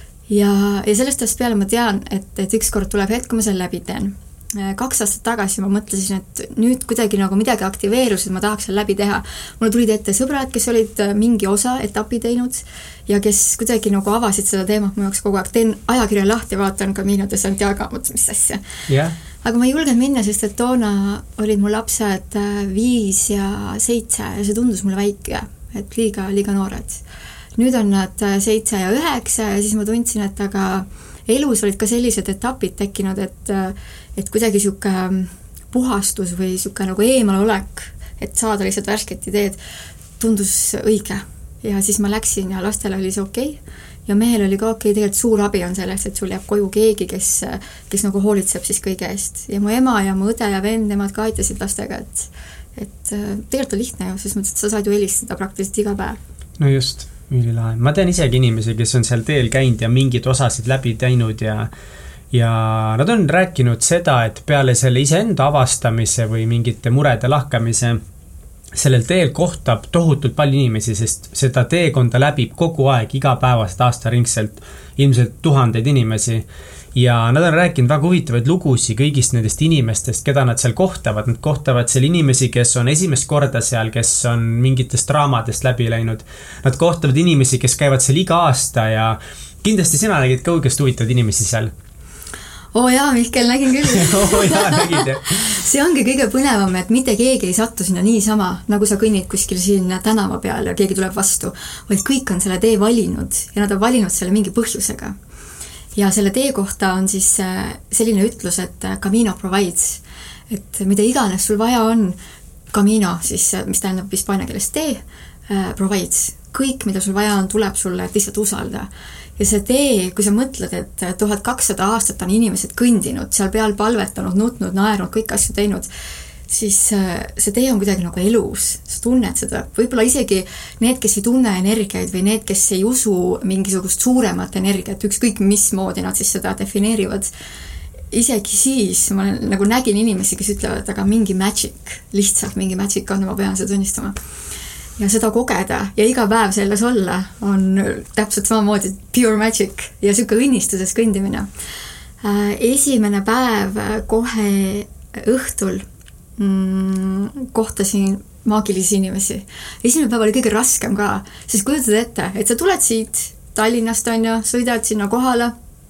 ja, ja sellest ajast peale ma tean, et, et ükskord tuleb hetk, kui ma selle läbi teen kaks aastat tagasi ma mõtlesin, et nüüd kuidagi nagu midagi aktiveerus, et ma tahaks selle läbi teha. mulle tulid ette sõbrad, kes olid äh, mingi osa etapi teinud ja kes kuidagi nagu avasid seda teemat mu jaoks kogu aeg, teen ajakirja lahti, vaatan Camino de Santiago, mõtlesin, mis asja yeah.. aga ma ei julgenud minna, sest et toona olid mu lapsed äh, viis ja seitse ja see tundus mulle väike, et liiga, liiga noored. nüüd on nad seitse ja üheksa ja siis ma tundsin, et aga elus olid ka sellised etapid tekkinud, et et kuidagi niisugune puhastus või niisugune nagu eemalolek, et saada lihtsalt värsket ideed, tundus õige ja siis ma läksin ja lastele oli see okei okay. ja mehel oli ka okei okay., tegelikult suur abi on sellest, et sul jääb koju keegi, kes, kes nagu hoolitseb siis kõige eest ja mu ema ja mu õde ja vend, nemad ka aitasid lastega, et et äh, tegelikult on lihtne ju, selles mõttes, et sa saad ju helistada praktiliselt iga päev. no just, ülilahe, ma tean isegi inimesi, kes on seal teel käinud ja mingeid osasid läbi teinud ja ja nad on rääkinud seda, et peale selle iseenda avastamise või mingite murede lahkamise sellel teel kohtab tohutult palju inimesi, sest seda teekonda läbib kogu aeg, igapäevaselt, aastaringselt ilmselt tuhandeid inimesi. ja nad on rääkinud väga huvitavaid lugusid kõigist nendest inimestest, keda nad seal kohtavad, nad kohtavad seal inimesi, kes on esimest korda seal, kes on mingitest draamadest läbi läinud. Nad kohtavad inimesi, kes käivad seal iga aasta ja kindlasti sina nägid ka kõigest huvitavaid inimesi seal oo oh jaa, Mihkel, nägin küll oo oh jaa, nägid jah? see ongi kõige põnevam, et mitte keegi ei sattu sinna niisama, nagu sa kõnnid kuskil siin tänava peal ja keegi tuleb vastu, vaid kõik on selle tee valinud ja nad on valinud selle mingi põhjusega. ja selle tee kohta on siis äh, selline ütlus, et äh, Camino provides, et mida iganes sul vaja on, Camino siis, äh, mis tähendab hispaania keeles tee, provides, kõik, mida sul vaja on, tuleb sulle, et lihtsalt usalda ja see tee, kui sa mõtled, et tuhat kakssada aastat on inimesed kõndinud, seal peal palvetanud, nutnud, naernud, kõiki asju teinud, siis äh, see tee on kuidagi nagu elus, sa tunned seda, võib-olla isegi need, kes ei tunne energiaid või need, kes ei usu mingisugust suuremat energiat, ükskõik mismoodi nad siis seda defineerivad, isegi siis ma nagu nägin inimesi, kes ütlevad, aga mingi magic, lihtsalt mingi magic on, ma pean seda tunnistama ja seda kogeda ja iga päev selles olla on täpselt samamoodi pure magic ja niisugune õnnistuses kõndimine. Äh, esimene päev kohe õhtul mm, kohtasin maagilisi inimesi. esimene päev oli kõige raskem ka, sest kujutad ette, et sa tuled siit Tallinnast, on ju, sõidad sinna kohale,